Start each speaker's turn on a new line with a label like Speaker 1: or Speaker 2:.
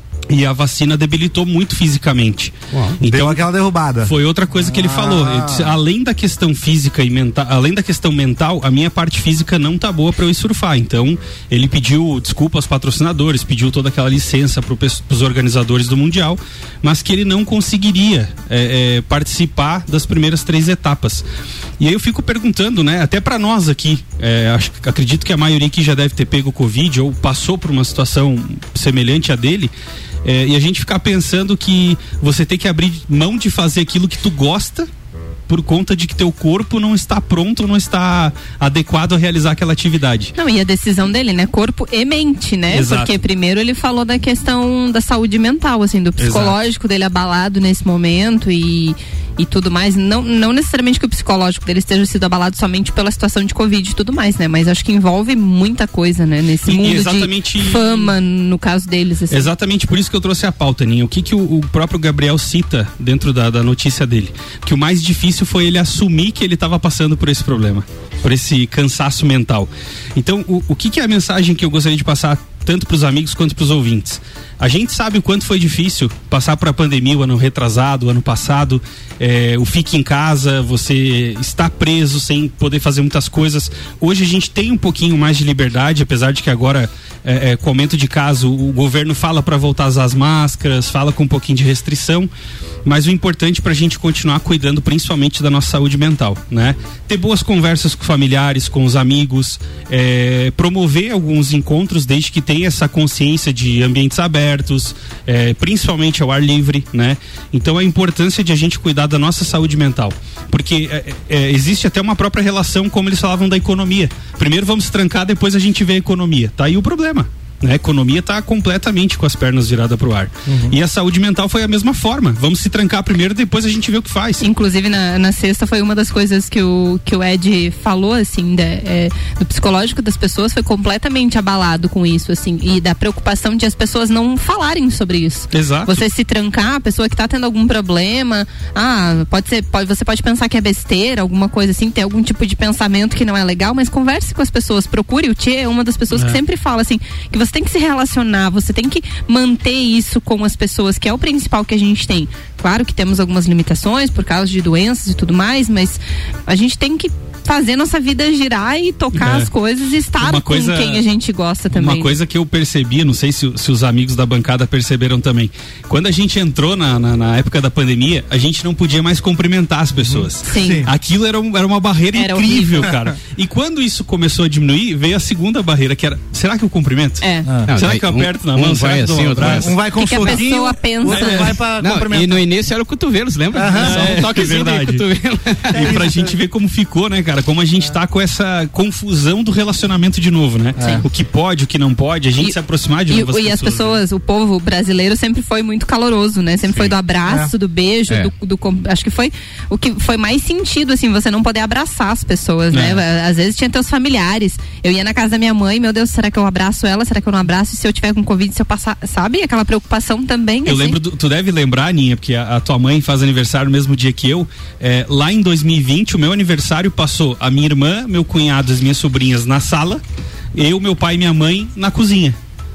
Speaker 1: E a vacina debilitou muito fisicamente. um
Speaker 2: Deu Então, aquela derrubada. Ah,
Speaker 1: Foi outra coisa que ele falou. Ele disse, além da questão física e mental, além da questão mental, a minha parte física não tá boa para eu ir surfar. Então, ele pediu desculpa aos patrocinadores, pediu toda aquela licença para os organizadores do mundial, mas que ele não conseguiria é, é, participar das primeiras três etapas. E aí eu fico perguntando, né? Até para nós aqui, é, acho, acredito que a maioria que já deve ter pego covid ou passou por uma situação semelhante à dele. É, e a gente ficar pensando que você tem que abrir mão de fazer aquilo que tu gosta por conta de que teu corpo não está pronto, não está adequado a realizar aquela atividade.
Speaker 3: Não, e a decisão dele, né? Corpo e mente, né?
Speaker 1: Exato.
Speaker 3: Porque primeiro ele falou da questão da saúde mental, assim, do psicológico dele abalado nesse momento e, e tudo mais. Não, não necessariamente que o psicológico dele esteja sido abalado somente pela situação de Covid e tudo mais, né? Mas acho que envolve muita coisa, né? Nesse
Speaker 1: E- e
Speaker 3: mundo
Speaker 1: exatamente-
Speaker 3: de fama, no caso deles, assim.
Speaker 1: Exatamente por isso que eu trouxe a pauta, Ninho. O que, que o, o próprio Gabriel cita dentro da, da notícia dele? Que o mais difícil foi ele assumir que ele estava passando por esse problema, por esse cansaço mental. Então, o, o que, que é a mensagem que eu gostaria de passar tanto para os amigos quanto para os ouvintes? A gente sabe o quanto foi difícil passar para a pandemia o ano retrasado, o ano passado, é, o fique em casa, você está preso sem poder fazer muitas coisas. Hoje a gente tem um pouquinho mais de liberdade, apesar de que agora, é, é, com o aumento de caso, o governo fala para voltar a usar as máscaras, fala com um pouquinho de restrição, mas o importante para a gente continuar cuidando principalmente da nossa saúde mental, né? Ter boas conversas com familiares, com os amigos, é, promover alguns encontros desde que tenha essa consciência de ambientes abertos, é, principalmente ao ar livre, né? Então a importância de a gente cuidar da nossa saúde mental, porque é, é, existe até uma própria relação, como eles falavam da economia. Primeiro vamos trancar, depois a gente vê a economia. Tá aí o problema. né? A economia está completamente com as pernas viradas para o ar. E a saúde mental foi a mesma forma. Vamos se trancar primeiro, depois a gente vê o que faz.
Speaker 3: Inclusive, na, na sexta foi uma das coisas que o, que o Ed falou, assim, da, é, do psicológico das pessoas foi completamente abalado com isso, assim, e da preocupação de as pessoas não falarem sobre isso.
Speaker 1: Exato.
Speaker 3: Você se trancar, a pessoa que tá tendo algum problema, ah, pode ser, pode, você pode pensar que é besteira, alguma coisa assim, ter algum tipo de pensamento que não é legal, mas converse com as pessoas, procure. O Tchê é uma das pessoas que sempre fala assim, que você tem que se relacionar, você tem que manter isso com as pessoas, que é o principal que a gente tem. Claro que temos algumas limitações por causa de doenças e tudo mais, mas a gente tem que fazer nossa vida girar e tocar
Speaker 1: É.
Speaker 3: as coisas e estar
Speaker 1: Uma
Speaker 3: com
Speaker 1: coisa-
Speaker 3: quem a gente gosta também.
Speaker 1: Uma coisa que eu percebi, não sei se, se os amigos da bancada perceberam também. Quando a gente entrou na, na, na época da pandemia, a gente não podia mais cumprimentar as pessoas.
Speaker 3: Uhum. Sim. Sim.
Speaker 1: Aquilo era, um- era uma barreira
Speaker 3: Era
Speaker 1: incrível, cara. E quando isso começou a diminuir, veio a segunda barreira, que era: será que eu cumprimento?
Speaker 3: É.
Speaker 4: Não,
Speaker 1: Será
Speaker 4: daí
Speaker 1: que eu
Speaker 4: um-
Speaker 1: aperto na
Speaker 4: um
Speaker 1: mão? Será
Speaker 4: vai
Speaker 1: que eu dou
Speaker 4: assim,
Speaker 1: um
Speaker 4: outro vai
Speaker 1: abraço?
Speaker 4: assim.
Speaker 2: Um vai com
Speaker 3: O que que a
Speaker 2: um sorriso,
Speaker 3: pessoa pensa?
Speaker 2: outro vai pra
Speaker 4: Não,
Speaker 2: cumprimentar.
Speaker 4: e no início era o cotovelos, lembra?
Speaker 3: É,
Speaker 4: Só um toquezinho de
Speaker 1: verdade.
Speaker 4: cotovelo.
Speaker 1: E pra gente ver como ficou, né, cara? Como a gente tá com essa confusão do relacionamento de novo, né? O que pode, o que não pode, a gente
Speaker 3: E-
Speaker 1: se aproximar de
Speaker 3: E,
Speaker 1: novas
Speaker 3: e as
Speaker 1: né?
Speaker 3: pessoas, o povo brasileiro sempre foi muito caloroso, né? Sempre foi do abraço, do beijo,
Speaker 4: É.
Speaker 3: do, do com- acho que foi o que foi mais sentido assim, você não poder abraçar as pessoas, né?
Speaker 1: É.
Speaker 3: Às vezes tinha teus familiares. Eu ia na casa da minha mãe, meu Deus, será que eu abraço ela? Será que eu não abraço? E Se eu tiver com covid, se eu passar, sabe? Aquela preocupação também.
Speaker 1: Eu
Speaker 3: assim.
Speaker 1: lembro, do- tu deve lembrar, Ninha, porque a, a tua mãe faz aniversário no mesmo dia que eu. É, lá em 2020, o meu aniversário passou a minha irmã, meu cunhado, as minhas sobrinhas na sala, eu, meu pai e minha mãe na cozinha.